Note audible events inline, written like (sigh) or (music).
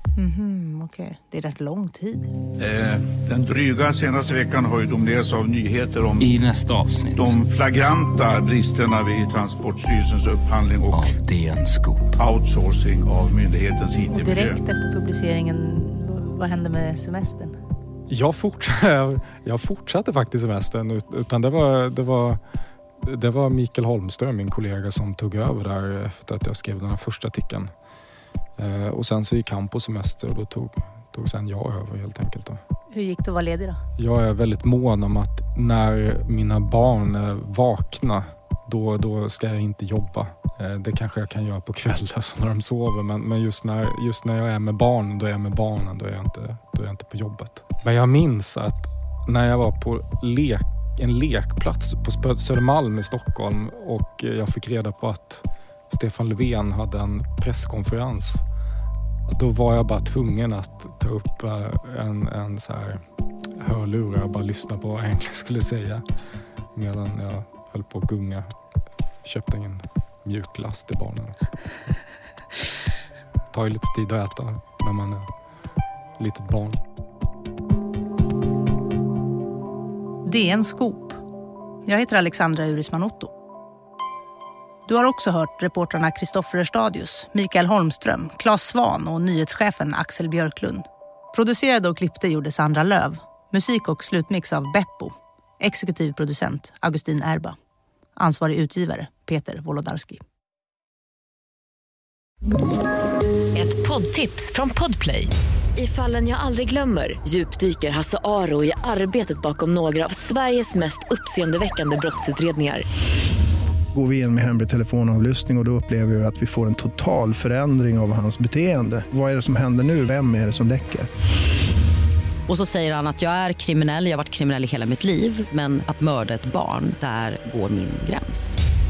Mhm, okej. Okay. Det är rätt lång tid. Eh, den dryga senaste veckan har ju dominerats av nyheter om I nästa avsnitt. de flagranta bristerna vid Transportstyrelsens upphandling och av DN Scoop. outsourcing av myndighetens IT-miljö. Och direkt efter publiceringen, vad hände med semestern? Jag fortsatte, jag fortsatte faktiskt semestern utan det var, det var det var Mikael Holmström, min kollega, som tog över där efter att jag skrev den här första artikeln. Eh, och sen så gick han på semester och då tog, tog sen jag över helt enkelt. Då. Hur gick det att vara ledig då? Jag är väldigt mån om att när mina barn är vakna då, då ska jag inte jobba. Eh, det kanske jag kan göra på kvällar (laughs) så när de sover men, men just, när, just när jag är med barnen, då är jag med barnen. Då är jag inte, då är jag inte på jobbet. Men jag minns att när jag var på lek, en lekplats på Södermalm i Stockholm och jag fick reda på att Stefan Löfven hade en presskonferens. Då var jag bara tvungen att ta upp eh, en, en så här hörlurar och bara lyssna på vad jag egentligen (laughs) skulle säga. Medan jag höll på att gunga. Köpte en mjukglass till barnen också. Det tar ju lite tid att äta när man är litet barn. DN Scoop. Jag heter Alexandra Urisman Otto. Du har också hört reportrarna Kristoffer Stadius, Mikael Holmström, Claes Svan och nyhetschefen Axel Björklund. Producerade och klippte gjorde Sandra Löv. Musik och slutmix av Beppo. Exekutiv producent Augustin Erba. Ansvarig utgivare Peter Wolodarski. Ett poddtips från Podplay. I fallen jag aldrig glömmer djupdyker Hasse Aro i arbetet bakom några av Sveriges mest uppseendeväckande brottsutredningar går vi in med hemlig telefonavlyssning och, och då upplever vi att vi får en total förändring av hans beteende. Vad är det som händer nu? Vem är det som läcker? Och så säger han att jag är kriminell, jag har varit kriminell i hela mitt liv men att mörda ett barn, där går min gräns.